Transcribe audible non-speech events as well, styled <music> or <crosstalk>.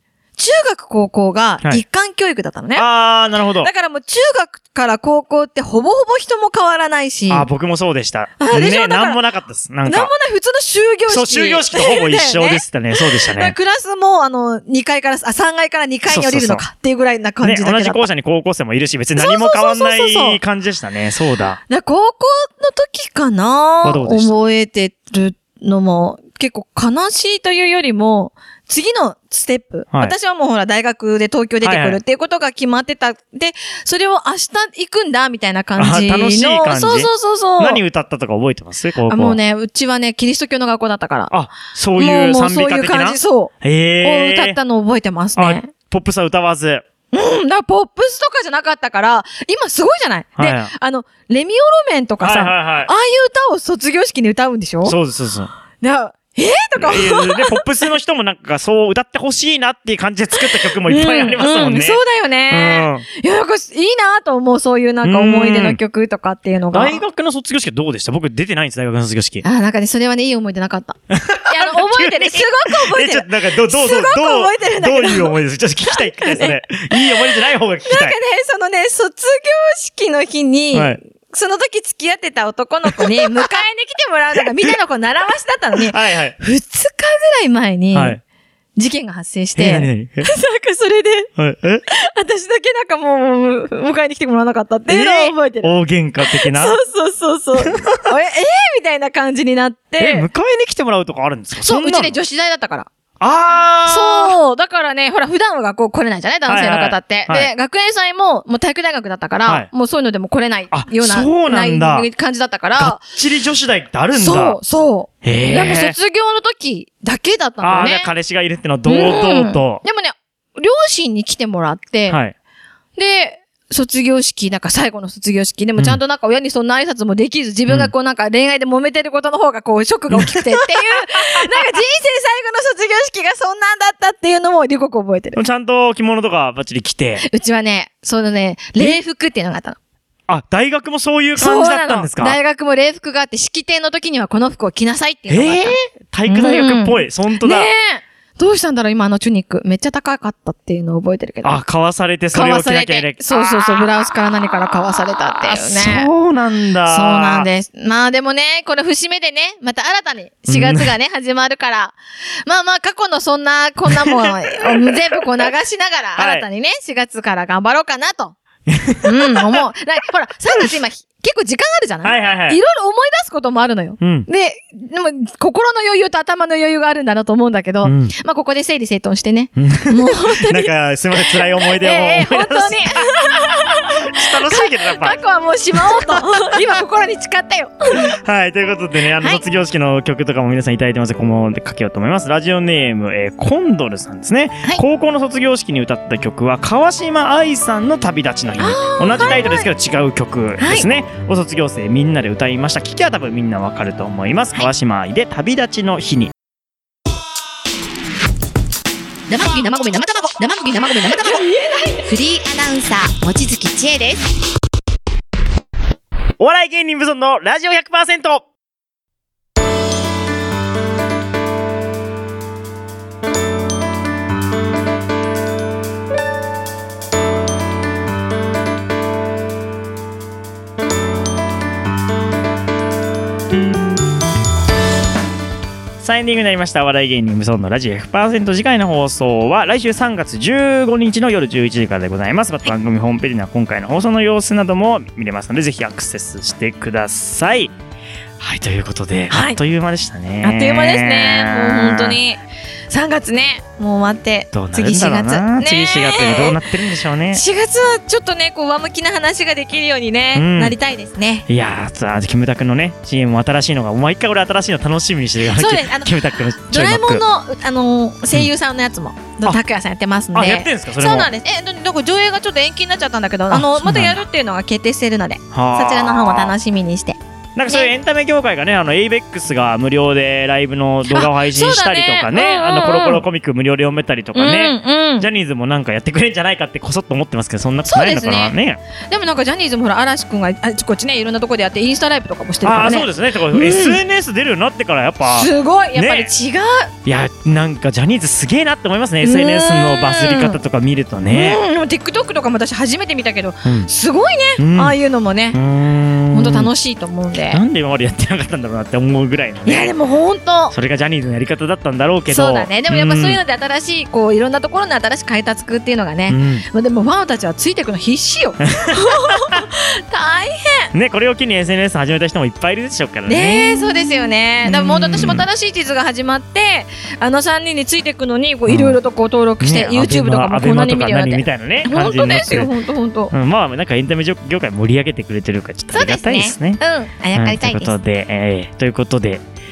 中学高校がはい一貫教育だったのね。あー、なるほどだ。からもう中学から高校ってほぼほぼ人も変わらないし、あなーんも僕もそうでした。あでしょねだからなんもなかったです。ななんいか。普通の終業式。そう、終業式とほぼ一緒でだよね。したね。そうでしただからね。クラスも、あの、2階から、あ、3階から2階に降りるのそうそうかっていうぐらいな感ね、じだけだ同ったじ校舎に高校生もいるし、別に何も変わんない感じでしたね。そうだ。だから高校の時かなはどうでした覚えてるのも、結構悲しいというよりも、次のステップ。はい私はもうほら、大学で東京出てはくいはるいっていうことが決まってた。で、それを明日行くんだ、みたいな感じの。あ楽しい感じそうそうそうそう。何歌ったとか覚えてます高校。あもう。ね、うちはね、キリスト教の学校だったから。あ、そういうもうも賛う美そう歌いう的な感じ、そう。をええ歌ったのを覚えてますね。あ、ポップスは歌わず。うん、だからポップスとかじゃなかったから、今すごいじゃない、はいで、あの、レミオロメンとかはいさ、はいはいあ。あいう歌を卒業式に歌うんでしょそうです、そうです。だえー、とか思うで、ポップスの人もなんかそう歌ってほしいなっていう感じで作った曲もいっぱいありますもんううね。そうだよね。いや、なんかいいなと思う、そういうなんか思い出の曲とかっていうのが。大学の卒業式はどうでした僕出てないんです、大学の卒業式。あー、なんかね、それはね、いい思い出なか <laughs> った。いや、あの、覚えてる。すごく覚えてちょるっ。となんかどう、どう、どう、すごくどう覚えてるんだどけうどいう思いですちょっと聞きたい、聞きたいです <laughs> ね。いい思い出じゃない方が聞きたい。なんかね、そのね、卒業式の日に、はいその時付き合ってた男の子に迎えに来てもらう <laughs> のが、みんなのこう習わしだったのに、2はいはい。日ぐらい前にはい、事件が発生しえ、て、何なんか何えそれで、はいえ私だけなんかもう、迎えに来てもらわなかったっていうのを覚えてる。大喧嘩的な。そうそう <laughs> そうそう。え、えー、みたいな感じになっえ、迎えてに。来てもらうとかあるんですかそう、うちね、女子。子大だったから。あーそう、だからね、ほら、普段は学校来れないじゃない男性の方って。はいはいはいで、学園祭も、もう体育大学だったから、はいもうそういうのでも来れないあような、そうなんだい感じだったかがら、っちり女子大ってあるんだ。そう、そう。へーでも卒業の時だけだったんだあよあ、ねじゃあ。彼氏がいるってのは堂々とうん。でもね、両親に来てもらって、はい。で、卒業式、なんか最後の卒業式、でもちゃんとなんか親にそんな挨拶もできず、自分がこうなんか恋愛で揉めてることの方がこうショックが大きくてって <laughs> いう、なんか人生最後の卒業式がそんなんだったっていうのも、リココ覚えてでも <laughs> る。ちゃんと着物とかバッチリ着て。うちはね、そのね、礼服っていうのがあったの。あ、大学もそういう感じだったんですそうかなの大学も礼服があって、式典の時にはこの服を着なさいっていうのがあっええたの。体育大学っぽい。ほんとだね。えどうしたんだろう今あのチュニック。めっちゃ高かったっていうのを覚えてるけど。あ、買わされてそ買れをわ着さなれきゃいけなてい。。そうそうそう、ブラウスから何から買わされたっていうね。あそうなんだ。そうなんです。まあでもね、これ節目でね、また新たに4月がね、始まるから、まあまあ過去のそんな、こんなもん、 <laughs> 全部こう流しながら、はい新たにね、4月から頑張ろうかな <laughs> と。うん、思う。だほら、3月今、ひ結構時間あるじゃない、、はいいはいはいろいい。ろ思い出すこともあるのよ。うん。で、でも、心の余裕と頭の余裕があるんだなと思うんだけど、うんまあここで整理整頓してね。うんもう、なんか、すみません、辛い思いえ出を思いえ出 <laughs> 本当にし、 <laughs> 楽しいけど、やっ過ぱ。去はもうしまおう <laughs> と、今心に誓ったよ。はい、ということでね、あの、はい卒業式の曲とかも皆さんいただいてますこのかけようと思います。ラジオネーム、えーコンドルさんですね、い高校の卒業式に歌った曲は、川島愛さんの旅立ちの日。同じタイトルですけど、違う曲ですね。お卒業生みんなで歌いました。聞きは多分みんなわかると思います。川島愛で旅立ちの日に。生麦生米生卵生麦生米生卵フリーアナウンサー望月千恵ですお笑い芸人無存のラジオ 100%! サインディングになりました。お笑い芸人無存のラジオ100%次回の放送は来週3月15日の夜11時からでございます。また番組ホームページには今回の放送の様子なども見れますので、ぜひアクセスしてください。はい、ということで、はいあっという間でしたね。あっという間ですね。もう本当。に。3月ね、もう待ってどう、なる次んだ4ろうな。月。次4月でどうなってるんでしょうね。 4月はちょっとね、こう上向きな話ができるようにね、うんなりたいですね。いやーさあ、キムタクのね、CM も新しいのが、毎回俺新しいの楽しみにしてるよそうですあのキムタクのドラえものんの、あの、声優さんのやつも、んあ拓也さんやってますんあ、やってで。んですかそれそも。うなんです。え、なんか上映がちょっと延期になっちゃったんだけど、ああの、そうなまんだたやるっていうのが決定してるので、はーそちらの方も楽しみにして。なんかそういうエンタメ業界がね、あの、ABEX が無料でライブの動画を配信したりとかね、ああそうだねうんうんうんの、コロコロコミック無料で読めたりとかね、うん、うんジ。ャニーズもなんかやってくれんじゃないかってこそっと思ってますけど、そんなことないのかなそうですね。でもなんかジャニーズもほら、嵐くんがあちこちね、いろんなとこでやって、インスタライブとかもしてるかああらー、そうね。ですね。とかん SNS 出るようになってからやっぱ、すごいやっぱり違うね、いや、なんかジャニーズすげえなって思いますね。SNS のバズり方とか見るとね。うん、でも TikTok とかも私初めて見たけど、うんすごいね、うんああいうのもね、本本当楽しいと思うんでな。んで今までやってなかったんだろうなって思うぐらいのいやでね。も本当それがジャニーズのやり方だったんだろうけど。そうだねでもやっぱそういうのので新しいこういろんなところの新しい開拓っていうのがね、まあ、でもファンたちはついてくの必 <laughs> 死よ大変ね、これを機に SNS 始めた人もいっぱいいるでしょうからねね。そうですよねだからもう私も正しい地図が始まってあの3人についてくのにこういろいろとこう登録して、ね YouTube とかもこんなに見アるベマとか何ようになっみてたいなね、感本じに当なでっすてよる。本当本当うん、まあなんかエンタメ業界盛り上げてくれてるからちょっとあそうりでがすたいねですね。うんあやかりたいです、うんということで、えーということで、